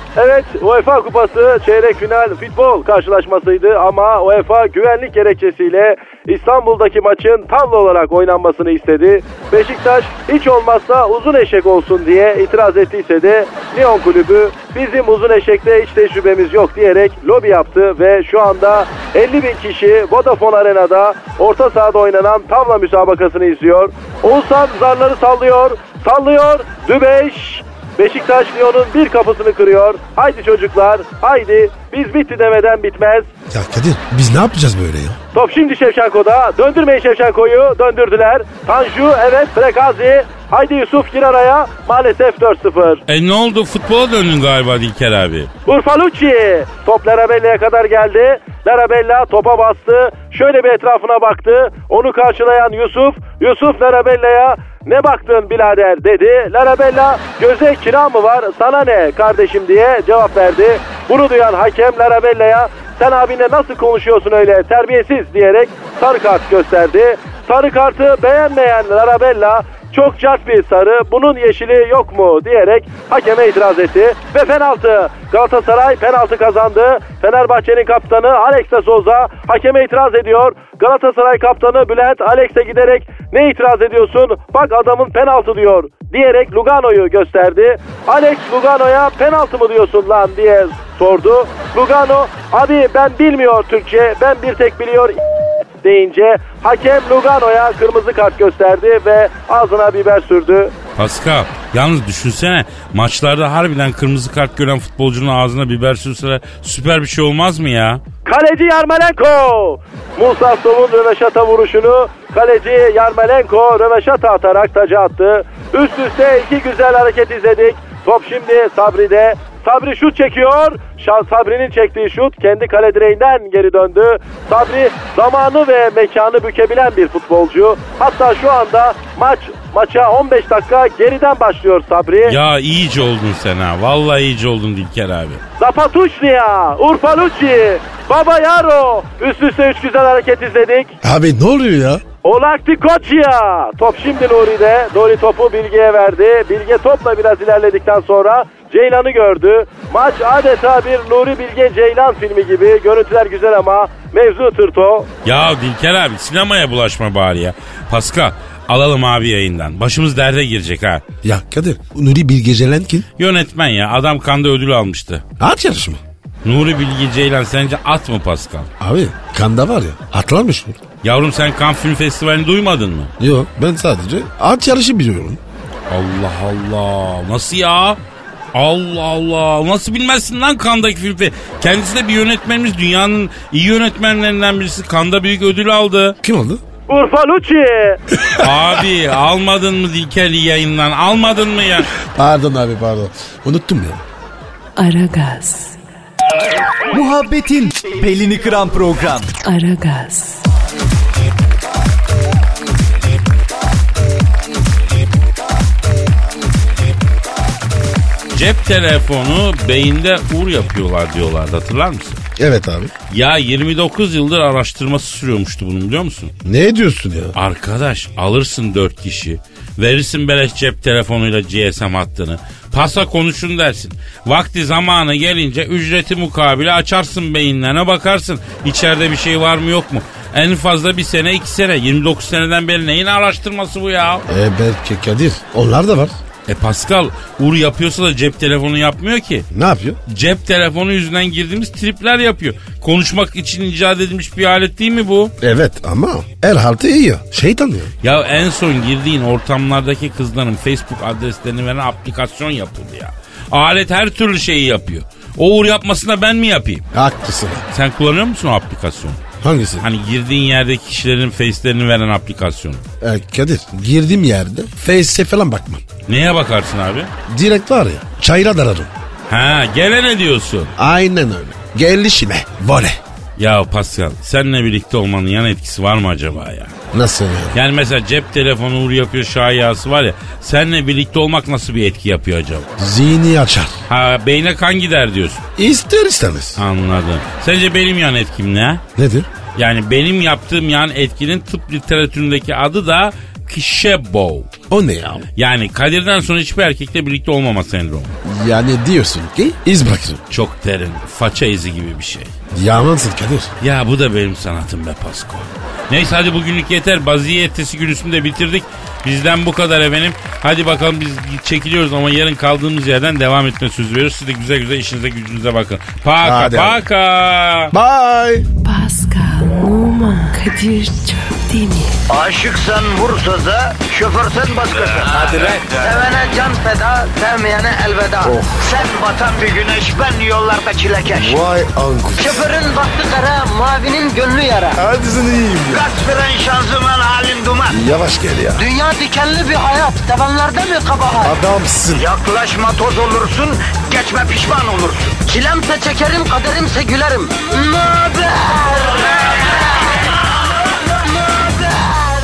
Evet UEFA Kupası çeyrek final futbol karşılaşmasıydı ama UEFA güvenlik gerekçesiyle İstanbul'daki maçın tavla olarak oynanmasını istedi. Beşiktaş hiç olmazsa uzun eşek olsun diye itiraz ettiyse de Lyon kulübü bizim uzun eşekte hiç tecrübemiz yok diyerek lobi yaptı ve şu anda 50 bin kişi Vodafone Arena'da orta sahada oynanan tavla müsabakasını izliyor. Oğuzhan zarları sallıyor, sallıyor, dübeş, Beşiktaş Lyon'un bir kapısını kırıyor. Haydi çocuklar, haydi. Biz bitti demeden bitmez. Ya Kadir biz ne yapacağız böyle ya? Top şimdi Şevçenko'da. Döndürmeyin Şevçenko'yu. Döndürdüler. Tanju, evet, Frekazi. Haydi Yusuf gir araya. Maalesef 4-0. E ne oldu futbola döndün galiba Dilker abi. Urfalucci. Top Larabella'ya kadar geldi. Larabella topa bastı. Şöyle bir etrafına baktı. Onu karşılayan Yusuf. Yusuf Larabella'ya ne baktın birader dedi. Larabella göze kira mı var sana ne kardeşim diye cevap verdi. Bunu duyan hakem Larabella'ya sen abinle nasıl konuşuyorsun öyle terbiyesiz diyerek sarı kart gösterdi. Sarı kartı beğenmeyen Larabella Çok cart bir sarı bunun yeşili yok mu diyerek hakeme itiraz etti. Ve penaltı. Galatasaray penaltı kazandı. Fenerbahçe'nin kaptanı Alex de Souza hakeme itiraz ediyor. Galatasaray kaptanı Bülent Alex'e giderek ne itiraz ediyorsun bak adamın penaltı diyor diyerek Lugano'yu gösterdi. Alex Lugano'ya penaltı mı diyorsun lan diye sordu. Lugano abi ben bilmiyor Türkçe ben bir tek biliyor deyince hakem Lugano'ya kırmızı kart gösterdi ve ağzına biber sürdü. Pascal yalnız düşünsene maçlarda harbiden kırmızı kart gören futbolcunun ağzına biber sürseler süper bir şey olmaz mı ya? Kaleci Yarmolenko! Musa Sov'un röveşata vuruşunu kaleci Yarmolenko röveşata atarak taca attı. Üst üste iki güzel hareket izledik. Top şimdi Sabri'de. Sabri şut çekiyor. Şan Sabri'nin çektiği şut kendi kale direğinden geri döndü. Sabri zamanı ve mekanı bükebilen bir futbolcu. Hatta şu anda maç maça 15 dakika geriden başlıyor Sabri. Ya iyice oldun sen ha. Vallahi iyice oldun Dilker abi. Zapatuçnia, Urfalucci, Baba Yaro. Üst üste üç güzel hareket izledik. Abi ne oluyor ya? Olakti Koçya. Top şimdi Nuri'de. Nuri topu Bilge'ye verdi. Bilge topla biraz ilerledikten sonra Ceylan'ı gördü. Maç adeta bir Nuri Bilge Ceylan filmi gibi. Görüntüler güzel ama mevzu tırto. Ya Dilker abi sinemaya bulaşma bari ya. Pascal alalım abi yayından. Başımız derde girecek ha. Ya Kadir Nuri Bilge Ceylan kim? Yönetmen ya adam kanda ödül almıştı. At yarışı mı? Nuri Bilge Ceylan sence at mı Pascal? Abi kanda var ya atlarmış mı? Yavrum sen Cannes Film Festivali'ni duymadın mı? Yok ben sadece at yarışı biliyorum. Allah Allah. Nasıl ya? Allah Allah. Nasıl bilmezsin lan Kandaki filmi? Kendisi de bir yönetmenimiz. Dünyanın iyi yönetmenlerinden birisi. Kanda büyük ödül aldı. Kim oldu? Urfalucci. Abi almadın mı Dilker'i yayından? Almadın mı ya? Pardon abi pardon. Unuttum ya. Aragaz, Muhabbetin belini kıran program. Aragaz, Cep telefonu beyinde uğur yapıyorlar diyorlardı. Hatırlar mısın? Evet abi. Ya 29 yıldır araştırması sürüyormuştu bunun biliyor musun? Ne diyorsun ya? Arkadaş alırsın dört kişi. Verirsin beleş cep telefonuyla GSM hattını. Pasa konuşun dersin. Vakti zamanı gelince ücreti mukabile açarsın beyinlerine bakarsın. İçeride bir şey var mı yok mu? En fazla bir sene iki sene. 29 seneden beri neyin araştırması bu ya? E belki Kadir. Onlar da var. E Pascal Uğur yapıyorsa da cep telefonu yapmıyor ki. Ne yapıyor? Cep telefonu yüzünden girdiğimiz tripler yapıyor. Konuşmak için icat edilmiş bir alet değil mi bu? Evet ama her halde iyi ya. Şeytan ya. Ya en son girdiğin ortamlardaki kızların Facebook adreslerini veren aplikasyon yapıldı ya. Alet her türlü şeyi yapıyor. O uğur yapmasına ben mi yapayım? Haklısın. abi. Sen kullanıyor musun o aplikasyonu? Hangisi? Hani girdiğin yerdeki kişilerin face'lerini veren aplikasyonu. E, Kadir girdiğim yerde Face'e falan bakmam. Neye bakarsın abi? Direkt var ya çayra dararım. Ha gelene diyorsun. Aynen öyle. Gelişime. Vole. Ya Pascal senle birlikte olmanın yan etkisi var mı acaba ya? Nasıl yani? Yani mesela cep telefonu uğur yapıyor şayiası var ya. Senle birlikte olmak nasıl bir etki yapıyor acaba? Zihni açar. Ha beyne kan gider diyorsun. İster istemez. Anladım. Sence benim yan etkim ne? Nedir? Yani benim yaptığım yan etkinin tıp literatüründeki adı da kişebo. O ne ya? Yani Kadir'den sonra hiçbir erkekle birlikte olmama sendromu. Yani diyorsun ki iz bırakırım. Çok derin, faça izi gibi bir şey. Yağmansın Kadir. Ya bu da benim sanatım be Pasko. Neyse hadi bugünlük yeter. Baziye ertesi günüsünü de bitirdik. Bizden bu kadar efendim. Hadi bakalım biz çekiliyoruz ama yarın kaldığımız yerden devam etme sözü veriyoruz. Siz de güzel güzel işinize gücünüze bakın. Paka Hadi abi. paka. Bye. Pascal, Oman, Kadir çok değil mi? Aşıksan vursa da, şoförsen başkasın. Hadi Sevene can feda, sevmeyene elveda. Sen batan bir güneş, ben yollarda çilekeş. Vay anku. Şoförün baktı kara, mavinin gönlü yara. Hadi sen iyiyim ya. Kasperen şanzıman halin duman. Yavaş gel ya. Dünya dikenli bir hayat, sevenlerde mi kabahar? Adamsın. Yaklaşma toz olursun, geçme pişman olursun. Çilemse çekerim, kaderimse gülerim. Möber!